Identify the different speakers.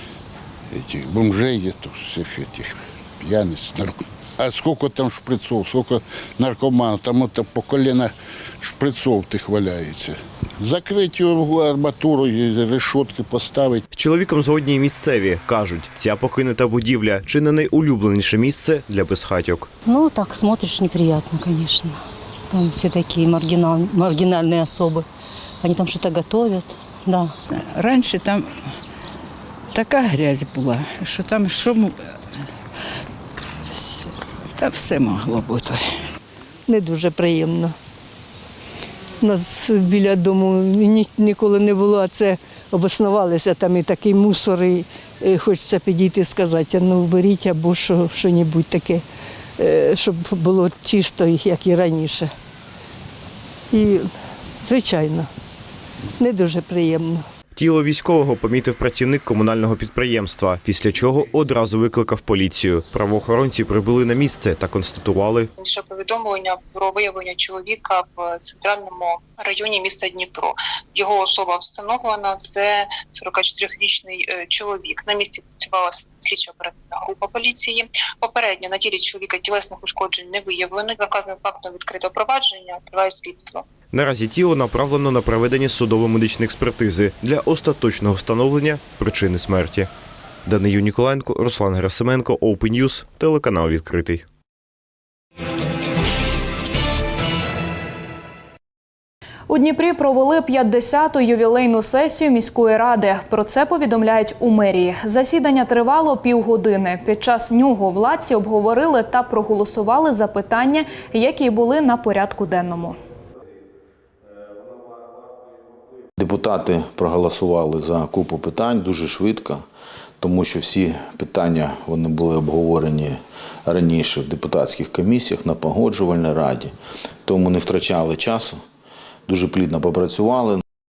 Speaker 1: цих бомжей, всіх цих п'яниць, наркотиків а сколько там шприцов, сколько наркоманов, там это по колено шприцов тих валяється. Закрити його арматуру, решетки поставити.
Speaker 2: Чоловіком згодні і місцеві кажуть, ця покинута будівля чи не найулюбленіше місце для безхатьок.
Speaker 3: Ну так смотриш, неприємно, звісно. Там всі такі маргінальні, маргінальні особи. Вони там щось готують. Да.
Speaker 4: Раніше там така грязь була, що там що та все могло бути.
Speaker 3: Не дуже приємно. У нас біля дому ні, ніколи не було, а це обоснувалися там і такий мусор, і, і хочеться підійти і сказати, «А ну вберіть або що, що-небудь таке, е, щоб було чисто, як і раніше. І, звичайно, не дуже приємно.
Speaker 2: Тіло військового помітив працівник комунального підприємства, після чого одразу викликав поліцію. Правоохоронці прибули на місце та констатували,
Speaker 5: Інше повідомлення про виявлення чоловіка в центральному районі міста Дніпро. Його особа встановлена. Це 44-річний е, чоловік. На місці працювала слідчо оперативна група поліції. Попередньо на тілі чоловіка тілесних ушкоджень не виявлено. Наказаним фактом відкрито провадження. Триває слідство.
Speaker 2: Наразі тіло направлено на проведення судово-медичної експертизи для остаточного встановлення причини смерті. Данию Ніколаєнко, Руслан Герасименко, Open News, телеканал відкритий.
Speaker 6: У Дніпрі провели 50-ту ювілейну сесію міської ради. Про це повідомляють у мерії. Засідання тривало півгодини. Під час нього владці обговорили та проголосували за питання, які були на порядку денному.
Speaker 7: Депутати проголосували за купу питань дуже швидко, тому що всі питання вони були обговорені раніше в депутатських комісіях на погоджувальній раді, тому не втрачали часу, дуже плідно попрацювали.